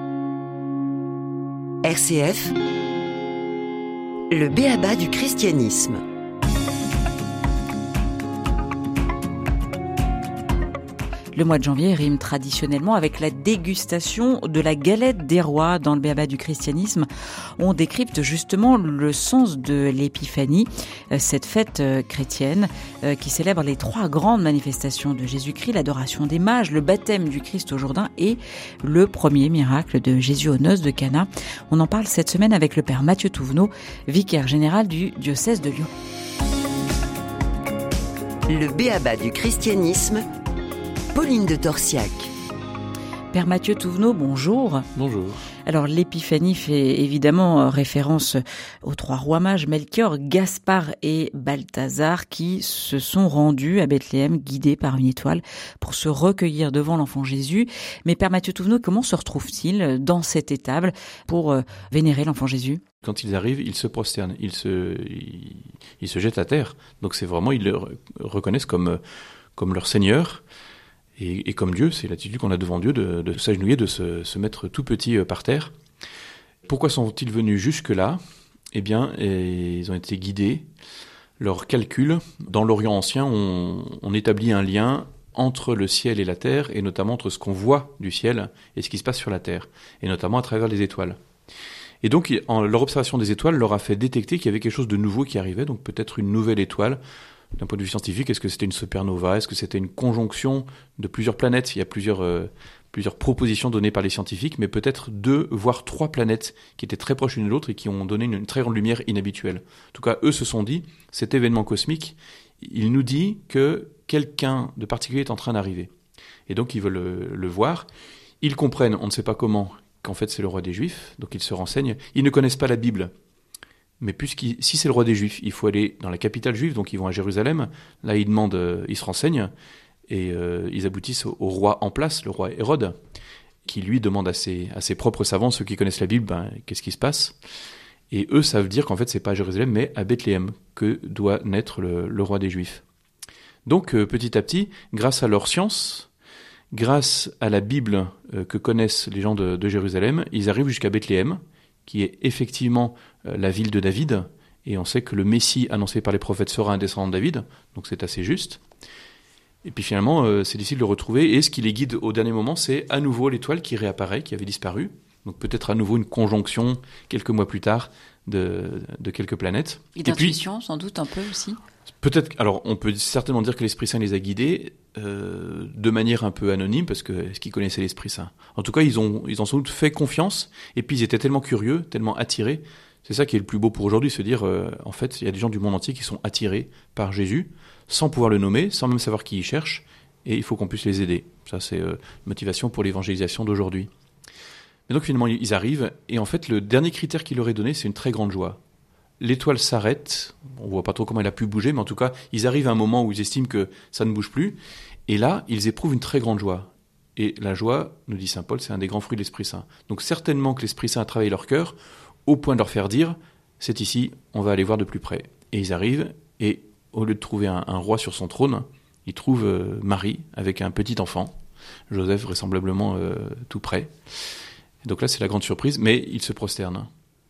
RCF, le béaba du christianisme. Le mois de janvier rime traditionnellement avec la dégustation de la galette des rois dans le béaba du christianisme. On décrypte justement le sens de l'épiphanie, euh, cette fête euh, chrétienne euh, qui célèbre les trois grandes manifestations de Jésus-Christ, l'adoration des mages, le baptême du Christ au Jourdain et le premier miracle de Jésus aux noces de Cana. On en parle cette semaine avec le père Mathieu Touvenot, vicaire général du diocèse de Lyon. Le béaba du christianisme Pauline de Torsiac. Père Mathieu Touvenot, bonjour. Bonjour. Alors l'épiphanie fait évidemment euh, référence aux trois rois mages Melchior, Gaspard et Balthazar qui se sont rendus à Bethléem guidés par une étoile pour se recueillir devant l'enfant Jésus. Mais Père Mathieu Touvenot, comment se retrouve-t-il dans cette étable pour euh, vénérer l'enfant Jésus? Quand ils arrivent, ils se prosternent, ils se, ils, se jettent à terre. Donc c'est vraiment, ils le reconnaissent comme, comme leur Seigneur. Et, comme Dieu, c'est l'attitude qu'on a devant Dieu de, s'agenouiller, de se, mettre tout petit euh, par terre. Pourquoi sont-ils venus jusque-là? Eh bien, ils ont été guidés. Leurs calculs, dans l'Orient ancien, on, établit un lien entre le ciel et la terre, et notamment entre ce qu'on voit du ciel et ce qui se passe sur la terre, et notamment à travers les étoiles. Et donc, en, leur observation des étoiles leur a fait détecter qu'il y avait quelque chose de nouveau qui arrivait, donc peut-être une nouvelle étoile, d'un point de vue scientifique, est-ce que c'était une supernova? Est-ce que c'était une conjonction de plusieurs planètes? Il y a plusieurs, euh, plusieurs propositions données par les scientifiques, mais peut-être deux, voire trois planètes qui étaient très proches l'une de l'autre et qui ont donné une, très grande lumière inhabituelle. En tout cas, eux se sont dit, cet événement cosmique, il nous dit que quelqu'un de particulier est en train d'arriver. Et donc, ils veulent le voir. Ils comprennent, on ne sait pas comment, qu'en fait c'est le roi des Juifs, donc ils se renseignent. Ils ne connaissent pas la Bible, mais puisque si c'est le roi des Juifs, il faut aller dans la capitale juive, donc ils vont à Jérusalem. Là, ils demandent, euh, ils se renseignent et euh, ils aboutissent au, roi en place, le roi Hérode, qui lui demande à ses, à ses propres savants, ceux qui connaissent la Bible, ben, qu'est-ce qui se passe? Et eux savent dire qu'en fait, c'est pas à Jérusalem, mais à Bethléem que doit naître le, roi des Juifs. Donc, euh, petit à petit, grâce à leur science, grâce à la Bible que connaissent les gens de Jérusalem, ils arrivent jusqu'à Bethléem qui est effectivement euh, la ville de David, et on sait que le Messie annoncé par les prophètes sera un descendant de David, donc c'est assez juste. Et puis finalement, euh, c'est difficile de le retrouver, et ce qui les guide au dernier moment, c'est à nouveau l'étoile qui réapparaît, qui avait disparu, donc peut-être à nouveau une conjonction quelques mois plus tard de, de quelques planètes. Et d'intuition, sans doute un peu aussi Peut-être, alors on peut certainement dire que l'Esprit Saint les a guidés euh, de manière un peu anonyme, parce que est-ce qu'ils connaissaient l'Esprit Saint? En tout cas, ils ont, ils ont sans doute fait confiance, et puis ils étaient tellement curieux, tellement attirés. C'est ça qui est le plus beau pour aujourd'hui, se dire, euh, en fait, il y a des gens du monde entier qui sont attirés par Jésus, sans pouvoir le nommer, sans même savoir qui ils cherchent, et il faut qu'on puisse les aider. Ça, c'est euh, motivation pour l'évangélisation d'aujourd'hui. Mais donc finalement, ils arrivent, et en fait, le dernier critère qu'il leur est donné, c'est une très grande joie l'étoile s'arrête. On voit pas trop comment elle a pu bouger, mais en tout cas, ils arrivent à un moment où ils estiment que ça ne bouge plus. Et là, ils éprouvent une très grande joie. Et la joie, nous dit saint Paul, c'est un des grands fruits de l'Esprit Saint. Donc certainement que l'Esprit Saint a travaillé leur cœur au point de leur faire dire, c'est ici, on va aller voir de plus près. Et ils arrivent, et au lieu de trouver un, roi sur son trône, ils trouvent euh, Marie avec un petit enfant, Joseph vraisemblablement euh, tout près. Donc là, c'est la grande surprise, mais ils se prosternent